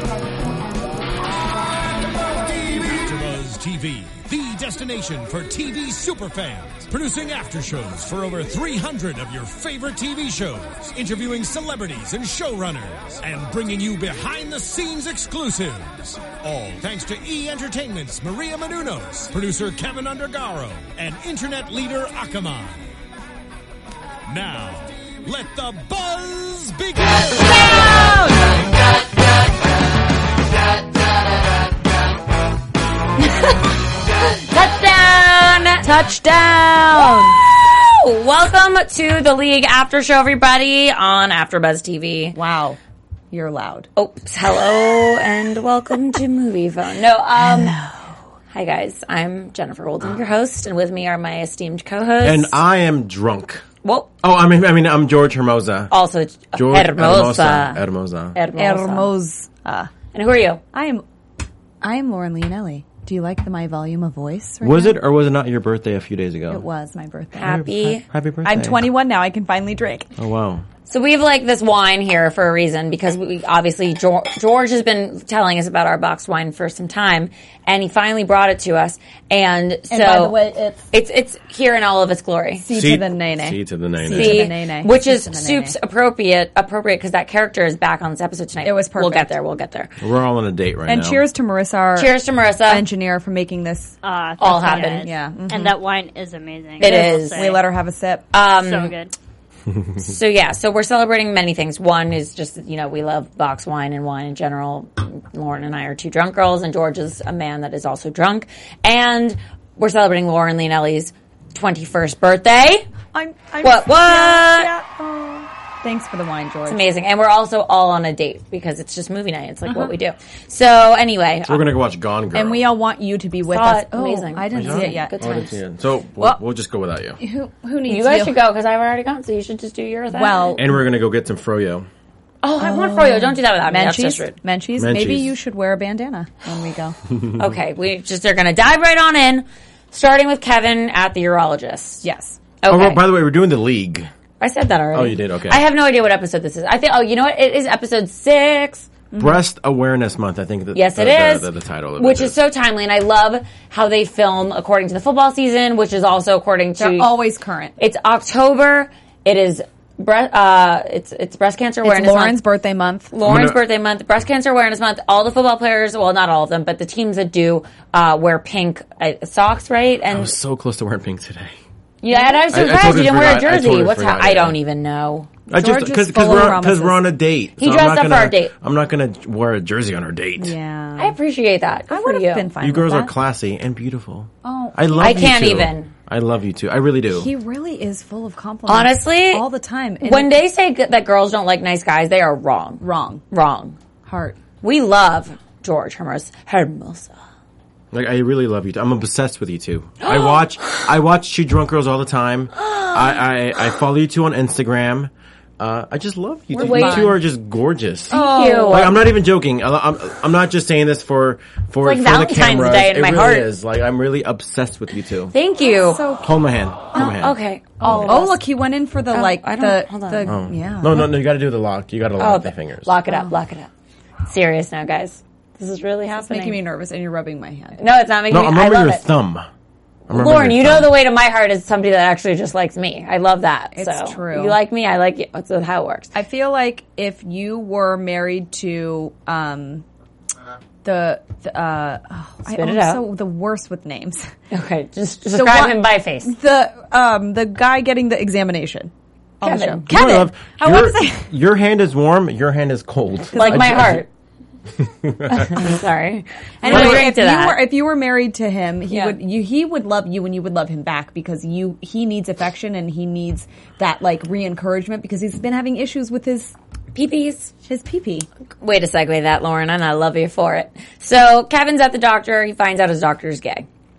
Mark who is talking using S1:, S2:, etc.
S1: AfterBuzz TV, the destination for TV superfans, producing aftershows for over 300 of your favorite TV shows, interviewing celebrities and showrunners, and bringing you behind-the-scenes exclusives. All thanks to E Entertainment's Maria Menounos, producer Kevin Undergaro, and internet leader Akamai. Now, let the buzz begin!
S2: Touchdown!
S3: Touchdown!
S2: Woo! Welcome to the league after show, everybody, on AfterBuzz TV.
S3: Wow. You're loud.
S2: Oops, hello, and welcome to Movie Phone. No, um, hi guys, I'm Jennifer Golden, your host, and with me are my esteemed co-hosts.
S4: And I am drunk.
S2: well,
S4: Oh, I mean, I mean, I'm George Hermosa.
S3: Oh,
S2: also
S4: George
S2: Hermosa.
S4: Hermosa. Hermosa.
S2: Hermosa.
S3: Hermos.
S2: And who are you?
S3: I am I am Lauren Leonelli. Do you like the my volume of voice? right
S4: Was
S3: now?
S4: it or was it not your birthday a few days ago?
S3: It was my birthday.
S2: Happy.
S4: Happy birthday.
S3: I'm 21 now. I can finally drink.
S4: Oh wow.
S2: So we have like this wine here for a reason because we obviously Geor- George has been telling us about our boxed wine for some time, and he finally brought it to us. And so,
S3: by the way, it's-
S2: it's it's here in all of its glory.
S3: See, to the nene.
S4: See to the nene.
S3: to
S2: See?
S3: the nene.
S2: which
S3: See
S2: is
S3: to the nene.
S2: soup's appropriate appropriate because that character is back on this episode tonight.
S3: It was
S2: We'll
S3: perfect.
S2: get there. We'll get there.
S4: We're all on a date right
S3: and
S4: now.
S3: cheers to Marissa, our
S2: Cheers to Marissa.
S3: engineer, for making this.
S5: Uh,
S2: All
S5: that's
S2: happen.
S5: good.
S3: Yeah, mhm.
S5: And that wine is amazing.
S2: It
S5: I will
S2: is.
S5: say.
S3: we let her have a sip.
S5: so good.
S2: So yeah, so we're celebrating many things. One is just you know we love box wine and wine in general. Lauren and I are two drunk girls, and George is a man that is also drunk. And we're celebrating Lauren Leonelli's twenty first birthday.
S3: I'm, I'm
S2: What, what?
S3: Yeah, yeah. Oh. Thanks for the wine, George.
S2: Amazing, and we're also all on a date because it's just movie night. It's like what we do. So anyway,
S4: We're gonna go watch Gone Girl.
S3: And we all want you to be with
S2: Saw
S3: us. Oh,
S2: it. Amazing.
S3: I didn't
S2: Amazing.
S3: see it yet.
S2: Good
S4: I didn't see it. So we'll, we'll just go without you.
S3: Who, who needs
S2: uh, you guys should go because I've already gone. So you should just do yours. then.
S3: Well,
S4: And we're gonna go get some froyo.
S2: oh, I want froyo. Don't do that without me. That's
S3: Menchie's,
S2: just rude.
S3: Menchie's, maybe
S4: Menchie's.
S3: you should wear a bandana when we go.
S4: Mm-hmm.
S2: Okay, we just they're gonna dive right on in, starting with Kevin at the urologist.
S3: yes.
S2: Okay.
S4: Oh, well, by the way, we're doing the league.
S3: Mm-hmm.
S2: I said that already.
S4: Oh, you did? Okay.
S2: I have no idea what episode this is. I think. Oh, you know what? It is episode six.
S4: Breast Awareness Month. I think. That,
S2: Yes, it
S4: the, the-
S2: is.
S4: The, the title of
S2: which
S4: it
S2: is so timely, and I love how they film according to the football season, which is also according to
S3: They're always current.
S2: It's October. It is bre- uh, it's it's breast cancer
S3: It's
S2: awareness.
S3: Lauren's
S2: month.
S3: birthday month.
S2: Lauren's
S4: I'm gonna-
S2: birthday month, breast cancer awareness month. All the football players, well, not all of them, but the teams that do uh, wear pink uh, socks, right? And
S4: I was so close to wearing pink today.
S2: yeah, and I was
S4: I- I
S2: surprised
S4: totally
S2: you didn't wear a
S4: forgot. I
S2: jersey.
S4: totally
S2: What's
S4: forgot,
S2: I
S4: yeah.
S2: don't even know.
S4: I just
S3: George is
S4: because
S3: full of
S4: we're on, 'cause
S3: promises.
S4: we're on a date.
S2: He
S4: so
S2: dressed
S4: I'm not
S2: up for
S4: gonna,
S2: our date.
S4: I'm not gonna wear a jersey on our date.
S3: Yeah.
S2: I appreciate that. Good
S3: I
S2: for
S3: would
S2: you.
S3: have been fine.
S4: You
S3: with
S4: girls
S3: that.
S4: are classy and beautiful.
S3: Oh.
S4: I love.
S2: I
S4: you
S2: can't
S4: too.
S2: even.
S4: I love you too. I really do.
S3: He really is full of compliments.
S2: Honestly,
S3: all the time. And
S2: when they say g- that girls don't like nice guys, they are wrong.
S3: wrong
S2: Wrong.
S3: heart.
S2: We love George Hermos Hermosa.
S4: like I really love you. Too. I'm obsessed with you too. I watch. I watch two drunk girls all the time. I, I I follow you two on Instagram. Uh, I just love you. two. You
S2: waiting.
S4: two are just gorgeous.
S3: Oh.
S2: Thank you.
S4: Like, I'm not even joking. I- I'm, I'm not just saying this for for,
S2: It's like
S4: for
S2: Valentine's
S4: the cameras.
S2: Day in
S4: it
S2: my
S4: really
S2: heart.
S4: is. Like I'm really obsessed with you two.
S2: Thank you.
S3: So
S4: Hold my hand. Hold my hand.
S2: Uh, okay. All of
S3: oh
S2: us.
S3: look, he went in for the like
S2: Oh, I don't-
S3: the
S2: hold on.
S3: the yeah.
S4: Oh. No, no, no. You got to do the lock. You got to
S2: Oh,
S4: lock the fingers.
S2: Lock it up.
S3: Oh.
S2: Lock it up. Serious now, guys. This is really
S3: It's
S2: happening.
S3: making me nervous, and you're rubbing my hand.
S2: no, it's not making
S4: No,
S2: me.
S4: I'm
S2: I
S4: remembering
S2: love
S4: your
S2: it.
S4: thumb. I'm remembering
S2: Lauren,
S4: your
S2: you know
S4: thumb.
S2: the way to my heart is somebody that actually just likes me. I love that.
S3: It's
S2: so
S3: true.
S2: You like me, I like you. That's how it works.
S3: I feel like if you were married to um the, the uh oh, I
S2: Spit
S3: am
S2: it out.
S3: so the worst with names.
S2: Okay, just describe
S3: one-
S2: him by face.
S3: the um the guy getting the examination. on the
S2: Kevin.
S3: show.
S4: You know what I love?
S3: I want to
S4: your,
S3: say
S4: your hand is warm. Your hand is cold.
S2: Like my
S4: I- I-
S2: heart. I'm sorry. Anyway,
S3: Anyway,
S2: we'll
S3: if
S2: get to
S3: you
S2: that.
S3: were if you were married to him, he
S2: Yeah.
S3: would you he would love you and you would love him back because you he needs affection and he needs that like re-encouragement because he's been having issues with his
S2: PPs.
S3: his pee pee.
S2: Way to segue that, Lauren, and I love you for it. So Kevin's at the doctor. He finds out his doctor's gay.